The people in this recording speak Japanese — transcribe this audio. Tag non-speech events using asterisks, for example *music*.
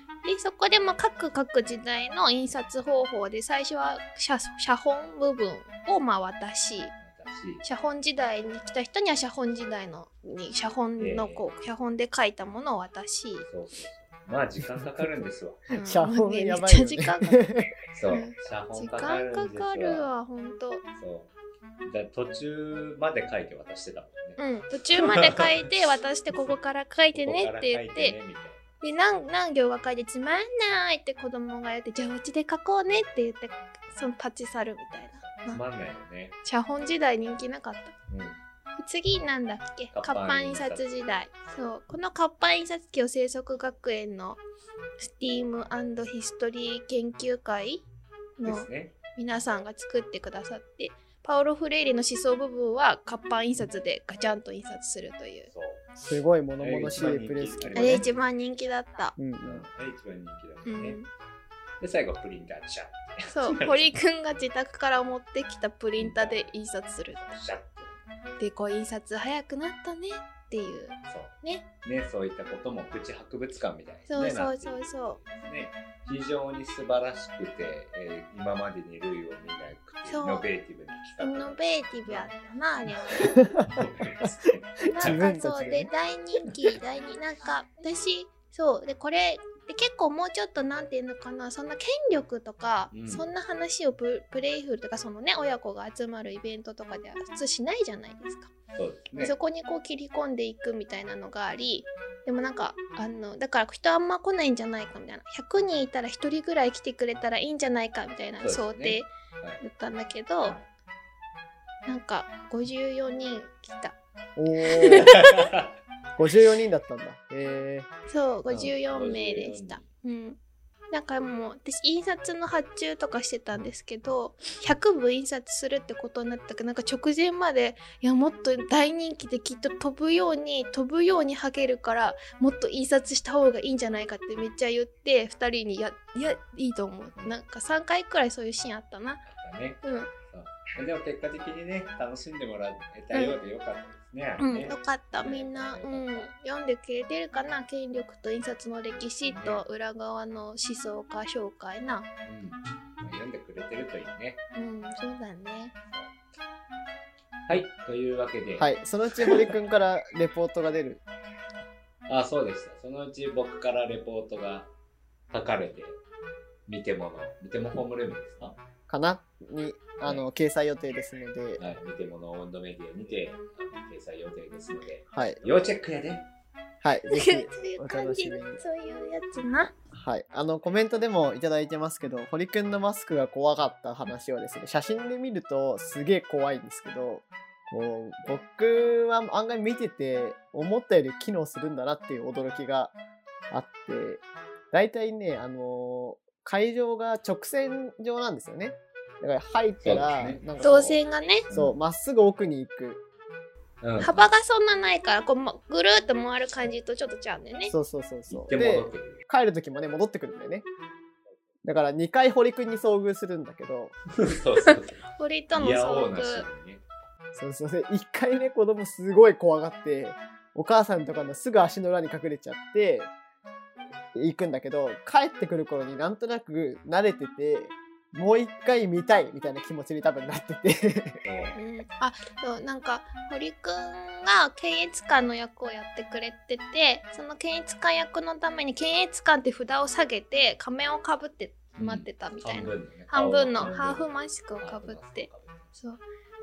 でそこでも各各時代の印刷方法で最初は写写本部分をまあ渡し私写本時代に来た人には写本時代のに写本のこう、写本で書いたものを渡し、そうそうそう。まあ時間かかるんですわ。うん写本ねやばいよねめっちゃ時間かかるそううん。写本時かかるんですわ。間かかるわほんとじゃあ途中まで書いて渡してたもんね。うん、途中まで書いて渡してここから書いてねって言ってで何何行が書いてつまんないって子供が言ってじゃあうちで書こうねって言ってその立ち去るみたいなつまんないよね。写本時代人気なかったうん。次なんだっけ？活活版印刷刷時代そうこの活版印刷機を生息学園の STEAM& ヒストリー研究会の。皆さんが作ってくださってパオロ・フレイリの思想部分は活版印刷でガチャンと印刷するという。そう。すごい物々しいプレス機ああれ一番人気だった。うんうん。うん。あれ一番人気だうもんね。ん。で、最後、プリンターでシャッ。そう堀くんが自宅から持ってきたプリンターで印刷するシャッ。でこう印刷早くなったねっていう。そう。ね。ね、そういったこともプチ博物館みたいに、ね、そうそうそうそね、非常に素晴らしくて、えー今までに類を見なくてイノベーティブなうイ企画ノベーティブやったなあれは。*laughs* なんかそうで大人気大人なんか私そうでこれで結構もうちょっとなんていうのかなそんな権力とか、うん。そんな話をププレイフルとかそのね親子が集まるイベントとかでは普通しないじゃないですか。そね。そこにこう切り込んでいくみたいなのがありでもなんかあのだから人あんま来ないんじゃないかみたいな。100人いたら1人ぐらい来てくれたらいいんじゃないかみたいな想定はい。だったんだけど、なんか54人来た *laughs* 54人だったんだ。へえそううん54名でした。うん。なんかもう私印刷の発注とかしてたんですけど100部印刷するってことになったけどなんか直前までいやもっと大人気できっと飛ぶように飛ぶようにはげるからもっと印刷した方がいいんじゃないかってめっちゃ言って2人にやいやいいと思う。なんか3回くらいそういうシーンあったな。だね。うん。でも結果的にね、楽しんでもらえたようでよかったね。うん、ね。よかったみんな、うん、読んでくれてるかな？権力と印刷の歴史と裏側の思想家紹介な。うん。読んでくれてるといいね。うんそうだね。はい、というわけで、はいそのうち堀くんからレポートが出る。*laughs* あ、そうでした。そのうち僕からレポートが書かれて、見てもの、見てもホームルームですか？かなにあの掲載予定ですので。はい、見てもの温度メディアにて、あの掲載予定ですので、はい。要チェックやで。はい。ぜひ *laughs* お楽しみに。そういうやつな。はい。あの、コメントでもいただいてますけど、堀くんのマスクが怖かった話はですね、写真で見るとすげえ怖いんですけど、こう、僕は案外見てて、思ったより機能するんだなっていう驚きがあって、大体ね、あのー会場が直線上なんですよね。だから入ったら、ねなん動線がねそう、まっすぐ奥に行く。うん、幅がそんなないからこう、ま、ぐるーっと回る感じとちょっとちゃうんだよねそうそうそうそう。行って戻ってくる。帰る時もね、戻ってくるんだよね。だから2回堀くんに遭遇するんだけど、そうそうそう。堀との遭遇にね。うそうで、一回ね、子供すごい怖がって、お母さんとかのすぐ足の裏に隠れちゃって、行くんだけど、帰ってくる頃になんとなく慣れてて、もう一回見たいみたいな気持ちに多分なってて。そううん、あそうなんか堀くんが検閲官の役をやってくれててその検閲官役のために検閲官って札を下げて仮面をかぶって待ってたみたいな、半分のね。半分の顔ハーフマスクをかぶって。そう。